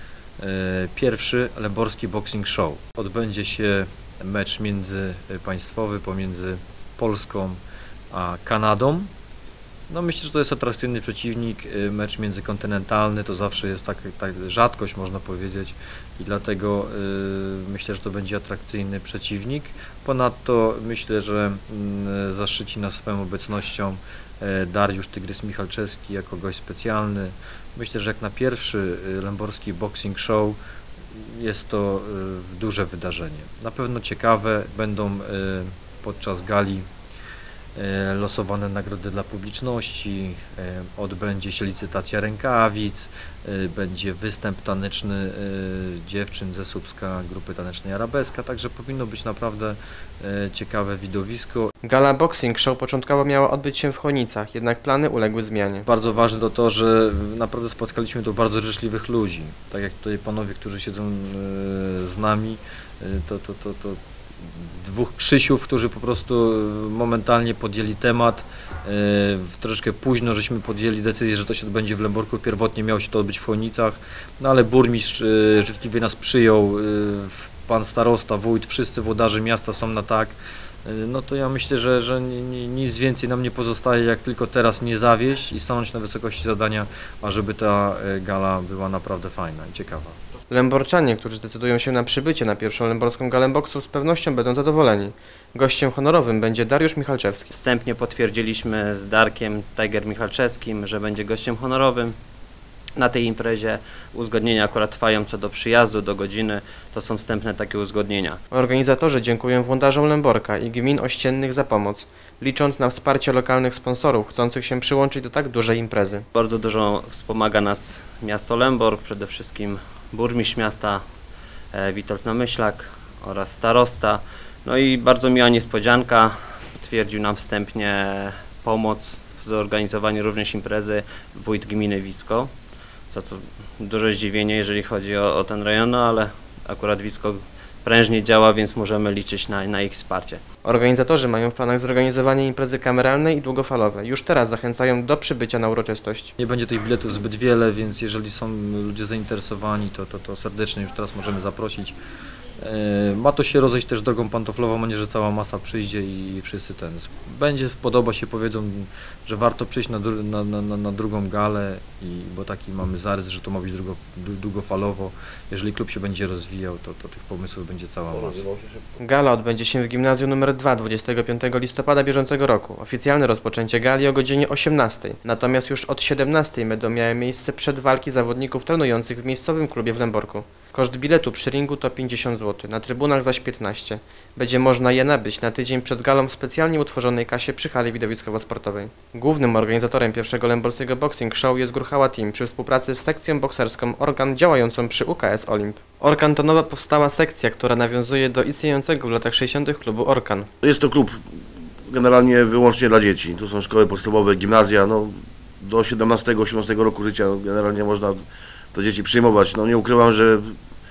e, pierwszy Lęborski Boxing Show. Odbędzie się mecz międzypaństwowy pomiędzy Polską a Kanadą. No myślę, że to jest atrakcyjny przeciwnik. e, Mecz międzykontynentalny to zawsze jest tak, tak rzadkość można powiedzieć i dlatego e, myślę, że to będzie atrakcyjny przeciwnik. Ponadto myślę, że mm, zaszczyci nas swoją obecnością e, Dariusz Tygrys Michalczewski jako gość specjalny. Myślę, że jak na pierwszy y, Lęborski Boxing Show jest to y, duże wydarzenie. Na pewno ciekawe będą y, podczas gali losowane nagrody dla publiczności, y, odbędzie się licytacja rękawic, y, będzie występ taneczny dziewczyn ze Słupska grupy tanecznej Arabeska, także powinno być naprawdę ciekawe widowisko. Gala Boxing Show początkowo miała odbyć się w Chojnicach, jednak plany uległy zmianie. Bardzo ważne to to, że naprawdę spotkaliśmy tu bardzo życzliwych ludzi. Tak jak tutaj panowie, którzy siedzą e, z nami, e, to, to, to, to dwóch Krzysiów, którzy po prostu e, momentalnie podjęli temat. E, Troszeczkę późno żeśmy podjęli decyzję, że to się odbędzie w Lęborku. Pierwotnie miało się to odbyć w Chłodnicach, no ale burmistrz e, życzliwie nas przyjął, pan starosta, wójt, wszyscy włodarze miasta są na tak. E, No to ja myślę, że, że ni- ni- nic więcej nam nie pozostaje, jak tylko teraz nie zawieść i stanąć na wysokości zadania, ażeby ta e, gala była naprawdę fajna i ciekawa. Lęborczanie, którzy zdecydują się na przybycie na pierwszą lęborską galę boksu z pewnością będą zadowoleni. Gościem honorowym będzie Dariusz Michalczewski. Wstępnie potwierdziliśmy z Darkiem Tiger Michalczewskim, że będzie gościem honorowym na tej imprezie. Uzgodnienia akurat trwają co do przyjazdu, do godziny. To są wstępne takie uzgodnienia. Organizatorzy dziękują włodarzom Lęborka i gmin ościennych za pomoc, licząc na wsparcie lokalnych sponsorów chcących się przyłączyć do tak dużej imprezy. Bardzo dużo wspomaga nas miasto Lęborg, przede wszystkim burmistrz miasta e, Witold Namyślak oraz starosta. No i bardzo miła niespodzianka. Potwierdził nam wstępnie pomoc w zorganizowaniu również imprezy wójt gminy Wicko. Za co duże zdziwienie, jeżeli chodzi o, o ten rejon, no ale akurat Wicko prężnie działa, więc możemy liczyć na, na ich wsparcie. Organizatorzy mają w planach zorganizowanie imprezy kameralnej i długofalowej. Już teraz zachęcają do przybycia na uroczystość. Nie będzie tych biletów zbyt wiele, więc jeżeli są ludzie zainteresowani, to, to, to serdecznie już teraz możemy zaprosić. E, Ma to się rozejść też drogą pantoflową, a nie, że cała masa przyjdzie i wszyscy ten. Będzie, podoba się, powiedzą, że warto przyjść na, dru- na, na, na, drugą galę, i, bo taki mamy zarys, że to ma być długo, dłu- długofalowo. Jeżeli klub się będzie rozwijał, to, to tych pomysłów będzie cała masa. Gala odbędzie się w gimnazjum nr 2 25 listopada bieżącego roku. Oficjalne rozpoczęcie gali o godzinie 18. Natomiast już od 17 będą miały miejsce przedwalki zawodników trenujących w miejscowym klubie w Lęborku. Koszt biletu przy ringu to 50 zł, na trybunach zaś 15. Będzie można je nabyć na tydzień przed galą w specjalnie utworzonej kasie przy hali widowiskowo-sportowej. Głównym organizatorem pierwszego lęborskiego boxing show jest Gruchała Team przy współpracy z sekcją bokserską Organ działającą przy UKS Olimp. Orkan to nowa powstała sekcja, która nawiązuje do istniejącego w latach 60. klubu Orkan. Jest to klub generalnie wyłącznie dla dzieci. Tu są szkoły podstawowe, gimnazja. No, do 17-18 roku życia generalnie można to dzieci przyjmować. No, nie ukrywam, że